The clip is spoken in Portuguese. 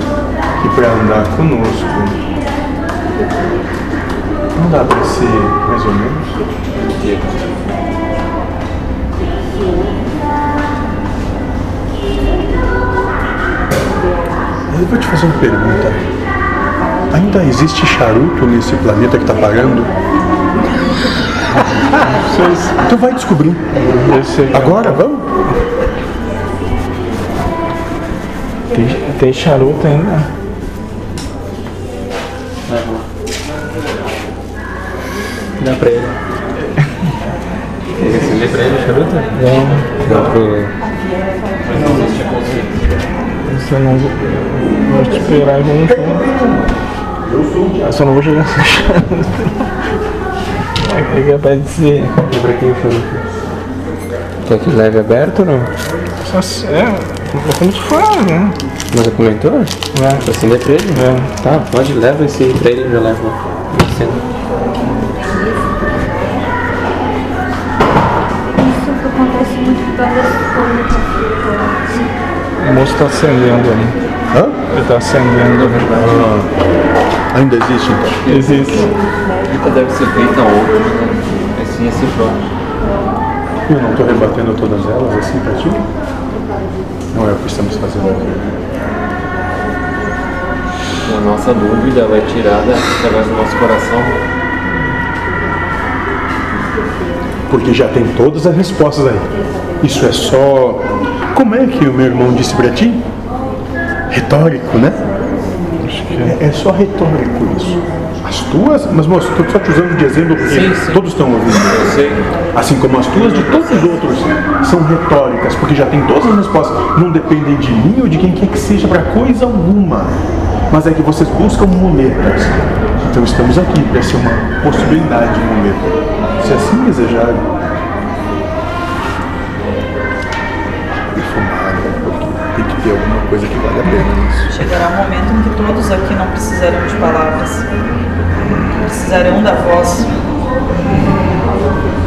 que para andar conosco, não dá para ser mais ou menos? Eu vou te fazer uma pergunta. Ainda existe charuto nesse planeta que tá parando? Tu vai descobrir. Eu sei. Agora, vamos? Tem, tem charuto ainda? Dá pra ele. Você lê pra ele o charuto? Não, Dá pro. isso eu não vou. Vou esperar e vou entrar. Eu só não vou jogar essa charuto. É que é capaz de ser. Pra quem o charuto? Quer que leve aberto né? ou não? Só se- É, é como se for, né? Mas documentou? É, Você lê pra ele? é. Tá, pode, leva esse aí pra ele e já leva. Você- Isso que acontece muito por causa desse povo que fica. O moço tá acendendo ali. Hã? Ele tá acendendo ali. Ah, ainda existe então. Existe. Nunca deve ser feita outra. Assim é próprio. Eu não estou rebatendo todas elas assim pra ti? Não é o que estamos fazendo aqui. A nossa dúvida vai tirada através do nosso coração. Porque já tem todas as respostas aí. Isso é só. Como é que o meu irmão disse pra ti? Retórico, né? É, é só retórico isso. As tuas, mas moço, estou só te usando de exemplo porque Sim, sim. todos estão ouvindo. Eu sei. Assim como as tuas de todos os outros são retóricas, porque já tem todas as respostas. Não dependem de mim ou de quem quer que seja para coisa alguma. Mas é que vocês buscam muletas. Então estamos aqui para ser uma possibilidade de muleta. Se assim desejar. Defumada, né? porque tem que ter alguma coisa que vale a pena né? nisso. Chegará o momento em que todos aqui não precisarão de palavras, precisarão da voz.